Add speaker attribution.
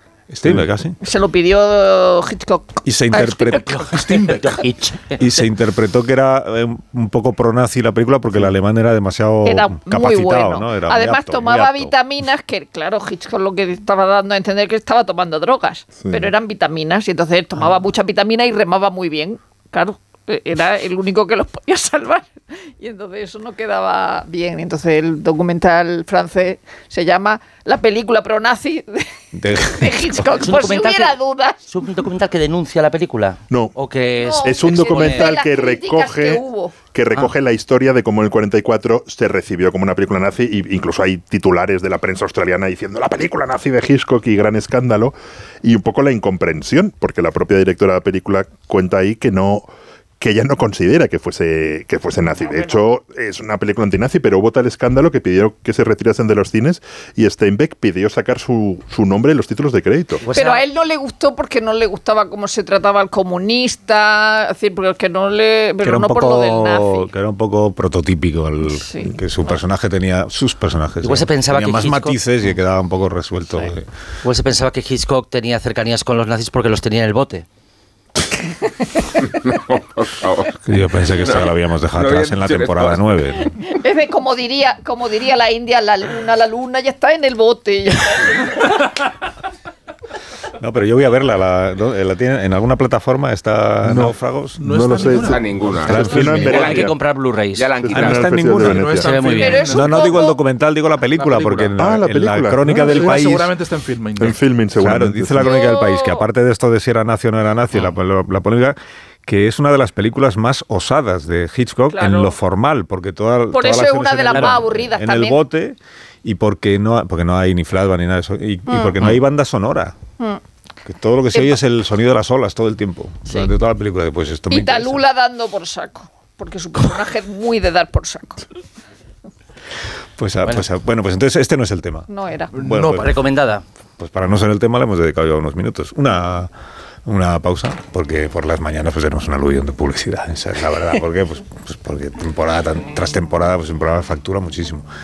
Speaker 1: Steinbeck, casi.
Speaker 2: Se lo pidió Hitchcock.
Speaker 1: Y se interpretó. y se interpretó que era eh, un poco pro-nazi la película porque el alemán era demasiado
Speaker 2: Era muy
Speaker 1: capacitado,
Speaker 2: bueno.
Speaker 1: ¿no? Era muy
Speaker 2: Además
Speaker 1: apto, muy
Speaker 2: tomaba vitaminas que, claro, Hitchcock lo que estaba dando a entender que estaba tomando drogas, pero eran vitaminas y entonces él tomaba
Speaker 1: Ah.
Speaker 2: mucha vitamina y remaba muy bien. Claro, era el único que los podía salvar y entonces eso no quedaba bien. Entonces el documental francés se llama La película pro-nazi de,
Speaker 1: De-
Speaker 2: de Hitchcock,
Speaker 3: Es un
Speaker 2: por si
Speaker 3: documental
Speaker 2: hubiera
Speaker 3: que-
Speaker 2: dudas.
Speaker 3: ¿Es un documental que denuncia la película?
Speaker 4: No.
Speaker 3: ¿O que es,
Speaker 4: Es un documental que recoge
Speaker 2: que
Speaker 4: recoge la historia de cómo en el 44 se recibió como una película nazi y incluso hay titulares de la prensa australiana diciendo la película nazi de Hitchcock y gran escándalo y un poco la incomprensión porque la propia directora de la película cuenta ahí que no que ella no considera que fuese que fuese nazi. De hecho, es una película antinazi, pero hubo tal escándalo que pidió que se retirasen de los cines y Steinbeck pidió sacar su, su nombre en los títulos de crédito.
Speaker 3: Pues
Speaker 2: Pero
Speaker 3: a-
Speaker 2: él no le gustó porque no le gustaba cómo se trataba al comunista, es decir, porque no le,
Speaker 1: que
Speaker 2: pero
Speaker 1: era, un
Speaker 2: no por lo del
Speaker 1: poco,
Speaker 2: nazi.
Speaker 1: que era un poco prototípico el-
Speaker 2: Sí.
Speaker 1: que su personaje tenía sus personajes
Speaker 3: Igual se pensaba
Speaker 1: tenía
Speaker 3: que
Speaker 1: más
Speaker 3: Hitchcock-
Speaker 1: matices y que quedaba un poco resuelto.
Speaker 3: Igual se pensaba que Hitchcock tenía cercanías con los nazis porque los tenía en el bote.
Speaker 5: Por favor.
Speaker 1: yo pensé que esto lo habíamos dejado
Speaker 5: No
Speaker 1: atrás en la temporada
Speaker 5: esto.
Speaker 1: 9
Speaker 2: Es de como diría, como diría la India, la luna, la luna ya está en el bote. ya está.
Speaker 1: no pero yo voy a verla la, ¿no? ¿La tienen en alguna plataforma está
Speaker 4: No.
Speaker 1: Náufragos
Speaker 6: No,
Speaker 4: No lo
Speaker 6: está
Speaker 4: sé.
Speaker 6: ninguna.
Speaker 5: A ninguna.
Speaker 1: Está
Speaker 4: Está
Speaker 1: Filmin.
Speaker 4: Venecia.
Speaker 3: Hay que comprar Blu-rays.
Speaker 5: Ya la han
Speaker 4: Ah,
Speaker 5: quitado.
Speaker 1: no está en ninguna.
Speaker 6: No está
Speaker 3: muy bien.
Speaker 1: No no digo el documental digo la película,
Speaker 6: película.
Speaker 1: porque en la,
Speaker 4: Ah, la
Speaker 1: en la
Speaker 4: película.
Speaker 1: crónica
Speaker 4: Ah,
Speaker 1: del
Speaker 4: sí,
Speaker 1: país
Speaker 6: Seguramente está en Filmin.
Speaker 4: En filming
Speaker 1: Claro,
Speaker 4: seguramente.
Speaker 1: dice la crónica del país que aparte de esto de si era nazi o no era nazi, la, la- la polémica, que es una de las películas más osadas de Hitchcock
Speaker 2: Claro.
Speaker 1: en lo formal, porque toda,
Speaker 2: Por
Speaker 1: toda
Speaker 2: eso
Speaker 1: la
Speaker 2: es una
Speaker 1: en
Speaker 2: de
Speaker 1: el-
Speaker 2: las más aburridas
Speaker 1: en
Speaker 2: también.
Speaker 1: el bote y porque no, porque no hay ni flashback ni nada de eso y, y
Speaker 2: Mm.
Speaker 1: porque no hay banda sonora. Que todo lo que se oye es el sonido de las olas todo el tiempo, durante toda la película. Pues esto me
Speaker 2: Y. Talula dando por saco, porque su personaje es muy de dar por saco.
Speaker 1: Pues, ah, pues, ah, bueno, pues entonces este no es el tema.
Speaker 2: No era.
Speaker 1: Bueno,
Speaker 6: No,
Speaker 1: pues-
Speaker 3: Recomendada.
Speaker 1: Pues para no ser el tema le hemos dedicado ya unos minutos. Una, una pausa, porque por las mañanas pues tenemos un aluvión de publicidad, esa es la verdad. ¿Por qué? Pues, pues porque temporada tan- tras temporada, pues un programa factura muchísimo.